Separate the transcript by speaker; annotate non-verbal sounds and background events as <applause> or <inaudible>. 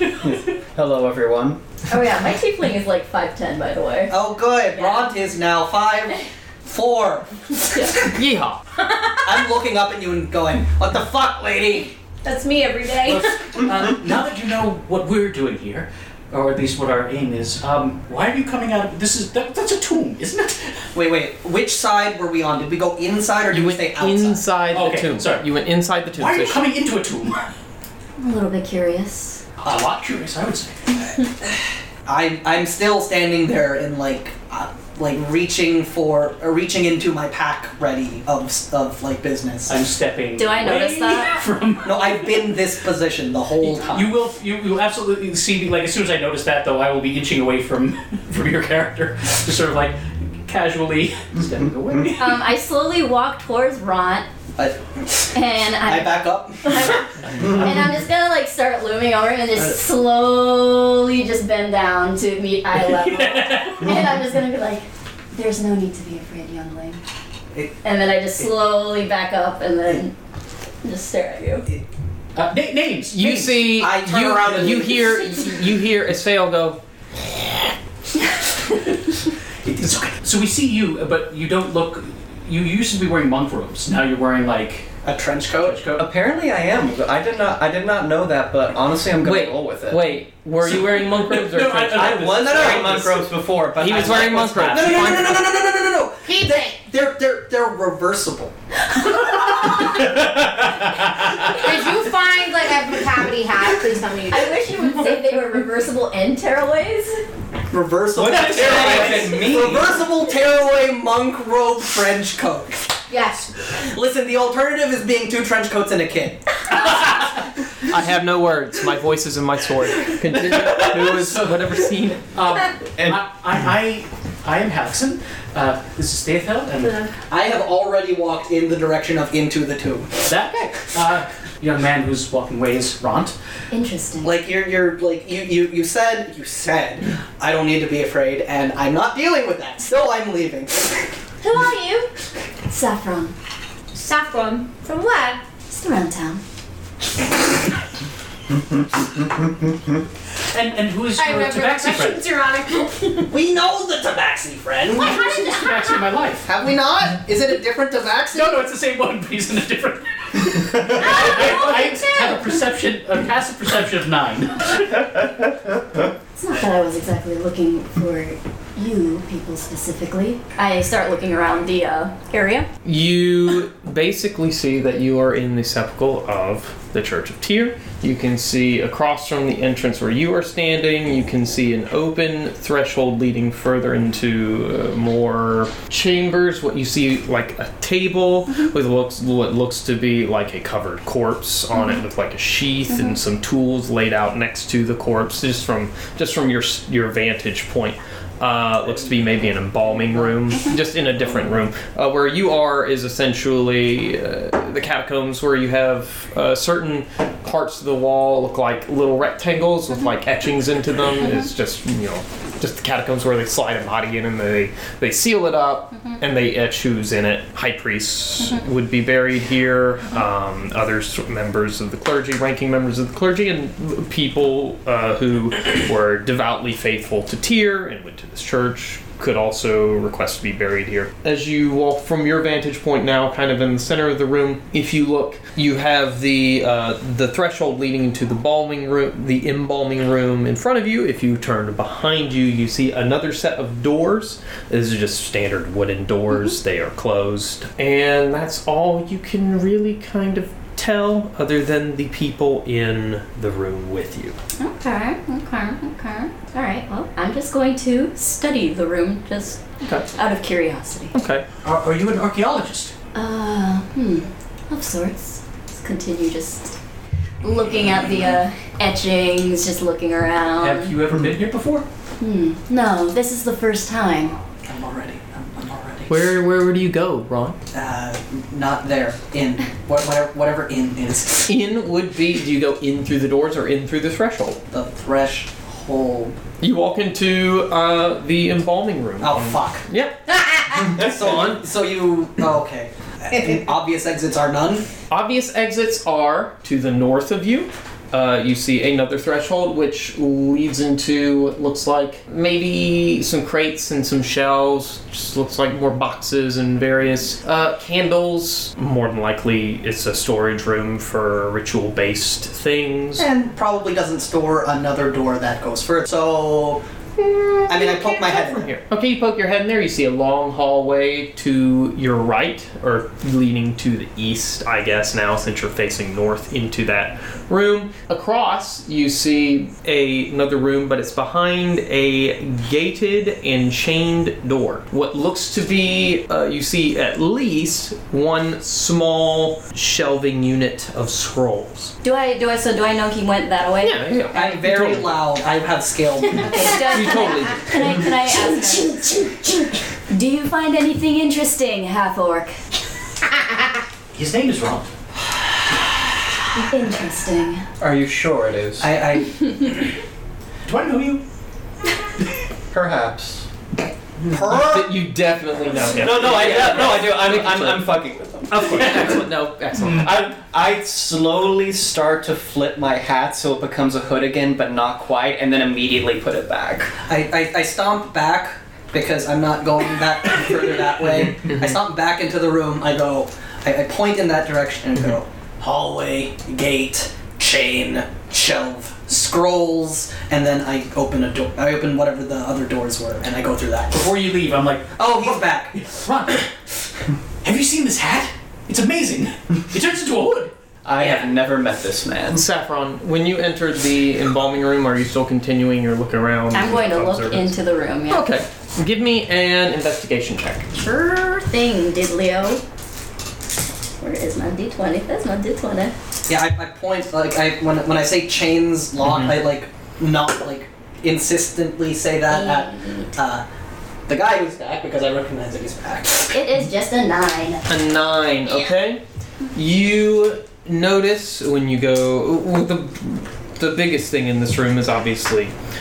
Speaker 1: Hello, everyone.
Speaker 2: oh yeah, my tiefling is like five ten, by the way.
Speaker 3: Oh, good. Rod is now five, four.
Speaker 4: Yeehaw!
Speaker 3: I'm looking up at you and going, "What the fuck, lady?"
Speaker 5: That's me every day.
Speaker 6: Uh, now that you know what we're doing here, or at least what our aim is, um, why are you coming out of this? Is that, that's a tomb, isn't it?
Speaker 3: Wait, wait. Which side were we on? Did we go inside or did
Speaker 4: You
Speaker 3: we
Speaker 4: went
Speaker 3: stay outside?
Speaker 4: inside the
Speaker 6: Okay,
Speaker 4: tomb.
Speaker 6: sorry.
Speaker 4: You went inside the tomb.
Speaker 6: Why are you
Speaker 4: So
Speaker 6: coming into a tomb? <laughs>
Speaker 2: <laughs> I'm a little bit curious.
Speaker 6: A lot curious, I would say.
Speaker 3: I, I'm still standing there and like, uh, like reaching for, uh, reaching into my pack ready of, s- of like business.
Speaker 6: I'm stepping.
Speaker 2: Do I notice
Speaker 6: away
Speaker 2: that?
Speaker 6: <laughs> From
Speaker 3: <laughs> no, I've been this position the whole time.
Speaker 6: You will. You, you absolutely see me. Like as soon as I notice that, though, I will be inching away from <laughs> from your character, just sort of like casually stepping away.
Speaker 2: Um, I slowly walk towards Ront,
Speaker 3: I,
Speaker 2: and
Speaker 3: I
Speaker 2: I, <laughs>
Speaker 3: back up.
Speaker 2: and I'm just gonna like start looming over him and just slowly just bend down to meet eye level. and I'm just gonna be like, there's no need to be afraid, youngling.
Speaker 3: It-
Speaker 2: and then I just slowly back up and then just stare at you.
Speaker 6: Uh, na- names.
Speaker 4: You
Speaker 6: names.
Speaker 4: see,
Speaker 3: I turn
Speaker 4: you,
Speaker 3: around and
Speaker 4: you
Speaker 3: leave.
Speaker 4: hear, you hear Isfail go.
Speaker 6: It's okay. So we see you, but you don't look. You used to be wearing monk robes. Now you're wearing like
Speaker 3: A trench coat.
Speaker 6: trench coat.
Speaker 1: Apparently, I am. I did not. I did not know that, but honestly, I'm gonna
Speaker 4: Wait,
Speaker 1: roll with it.
Speaker 4: Wait, were you wearing monk robes or?
Speaker 6: No,
Speaker 4: trench
Speaker 6: I-
Speaker 1: I
Speaker 4: coat?
Speaker 1: was
Speaker 3: No, no,
Speaker 1: wearing
Speaker 3: no.
Speaker 1: monk robes before, but
Speaker 4: he
Speaker 1: I
Speaker 4: was wearing
Speaker 1: like
Speaker 4: monk
Speaker 1: what's
Speaker 4: robes.
Speaker 3: No, no, no, no, no, no, no, no, no, no, no,
Speaker 5: Keep
Speaker 3: They,
Speaker 5: it.
Speaker 3: they're, they're, they're reversible.
Speaker 5: Did you find like a macavity hat? Please tell me. You
Speaker 2: I
Speaker 5: did.
Speaker 2: wish you would say they were reversible and tearaways.
Speaker 3: Reversible.
Speaker 1: What does tearaway even mean?
Speaker 3: Reversible tearaway monk robe trench coat.
Speaker 5: Yes.
Speaker 3: Listen, the alternative is being two trench coats and a kid.
Speaker 4: I have no words. My voice is in my sword. Continue. Who is whatever scene?
Speaker 2: <laughs>
Speaker 6: Um,
Speaker 1: And-
Speaker 6: I, I, I, I am Halxon. Uh, this is Theofeld, and
Speaker 3: I have already walked in the direction of into the tomb.
Speaker 6: that uh, young man who's walking away is Ront.
Speaker 2: Interesting.
Speaker 3: Like you're, you're like you, you, you said, you said, I don't need to be afraid, and I'm not dealing with that. So I'm leaving. <laughs>
Speaker 5: Who are you?
Speaker 2: Saffron.
Speaker 5: Saffron. From where?
Speaker 2: Just around town.
Speaker 6: And and who is
Speaker 5: I
Speaker 6: your
Speaker 5: remember my
Speaker 6: tabaxi
Speaker 5: questions,
Speaker 6: friend?
Speaker 5: Your Honor.
Speaker 3: we know the Tabaxi friend.
Speaker 5: How did
Speaker 6: Tabaxi in my life.
Speaker 3: Have we not? Is it a different Tabaxi?
Speaker 6: No, no, it's the same one, but he's in a different. <laughs> I, I have a perception, a passive perception of nine.
Speaker 2: It's not that I was exactly looking for you people specifically. I start looking around the uh, area.
Speaker 4: You basically see that you are in the sepulchre of the Church of Tyr. You can see across from the entrance where you are standing, you can see an open threshold leading further into uh, more chambers. What you see, like a table with looks, what looks to be like a covered corpse on it with like a sheath and some tools laid out next to the corpse, just from just from your s- your vantage point. Uh, looks to be maybe an embalming room, just in a different room. Uh, where you are is essentially uh, the catacombs, where you have uh, certain parts of the wall look like little rectangles with like etchings into them. It's just you know, just the catacombs where they slide a body in and they they seal it up and they etch who's in it. High priests would be buried here. Um, other s- members of the clergy, ranking members of the clergy, and people uh, who were devoutly faithful to Tyr and went to this church could also request to be buried here. As you walk from your vantage point now, kind of in the center of the room, if you look, you have the uh, the threshold leading into the balming room, the embalming room in front of you. If you turn behind you, you see another set of doors. These are just standard wooden doors. They are closed, and that's all you can really kind of tell, other than the people in the room with you.
Speaker 2: Okay, okay, okay. All right, well, I'm just going to study the room just
Speaker 4: Okay.
Speaker 2: out of curiosity.
Speaker 4: Okay.
Speaker 6: Are, are you an archaeologist?
Speaker 2: Uh, hmm, of sorts. Let's continue just looking at the uh, etchings, just looking around.
Speaker 6: Have you ever been here before?
Speaker 2: Hmm, no, this is the first time.
Speaker 3: I'm already. I'm, I'm already.
Speaker 4: Where where do you go, Ron?
Speaker 3: Uh, not there. In what, whatever, whatever in is
Speaker 4: In would be do you go in through the doors or in through the threshold?
Speaker 3: the threshold.
Speaker 4: You walk into uh, the embalming room.
Speaker 3: Oh fuck.
Speaker 4: Yep.
Speaker 3: <laughs> So on. So you. Oh, okay. And obvious exits are none.
Speaker 4: Obvious exits are to the north of you. Uh, you see another threshold, which leads into what looks like maybe some crates and some shelves. Just looks like more boxes and various uh, candles. More than likely, it's a storage room for ritual-based things.
Speaker 3: And probably doesn't store another door that goes further. So. I mean, I poke my head
Speaker 4: from here. Okay, you poke your head in there, you see a long hallway to your right, or leaning to the east, I guess, now, since you're facing north into that room. Across, you see a, another room, but it's behind a gated and chained door. What looks to be, uh, you see at least one small shelving unit of scrolls.
Speaker 2: Do I, do I, so do I know he went that way?
Speaker 4: Yeah, yeah.
Speaker 3: I'm very loud. I have scaled.
Speaker 2: Okay, do I-
Speaker 4: You totally do.
Speaker 2: Can I,
Speaker 6: <laughs>
Speaker 2: can I ask her? Do you find anything interesting, half orc?
Speaker 6: His name is Ron.
Speaker 2: Interesting.
Speaker 1: Are you sure it is?
Speaker 3: I,
Speaker 6: Do I know you?
Speaker 1: Perhaps.
Speaker 3: I per
Speaker 4: You definitely know him.
Speaker 1: No, no, I yeah, no, I do. I'm, I'm, I'm fucking with them.
Speaker 4: Of course. Excellent. No, excellent.
Speaker 1: I, I slowly start to flip my hat so it becomes a hood again, but not quite, and then immediately put it back.
Speaker 3: I, I, I stomp back because I'm not going that further that way. I stomp back into the room. I go, I, I point in that direction and go, hallway, gate, chain, shelf, scrolls, and then I open a door. I open whatever the other doors were, and I go through that.
Speaker 6: Before you leave, I'm like,
Speaker 3: Oh, he's back.
Speaker 6: Ron, have you seen this hat? It's amazing. It turns into a hood.
Speaker 1: I have never met this man.
Speaker 4: And Saffron, when you entered the embalming room, are you still continuing your look around?
Speaker 2: I'm going to look
Speaker 4: observance?
Speaker 2: into the room, yeah.
Speaker 4: Okay. Give me an investigation check.
Speaker 2: Sure thing, Diddleo. Where is my d20? That's my d20.
Speaker 3: Yeah, I, I point like I when when I say chains lock, I like not like insistently say that at uh, the guy who's back because I recognize that he's back.
Speaker 2: It is just a nine.
Speaker 4: A nine, okay? You notice when you go. Well, the, the biggest thing in this room is obviously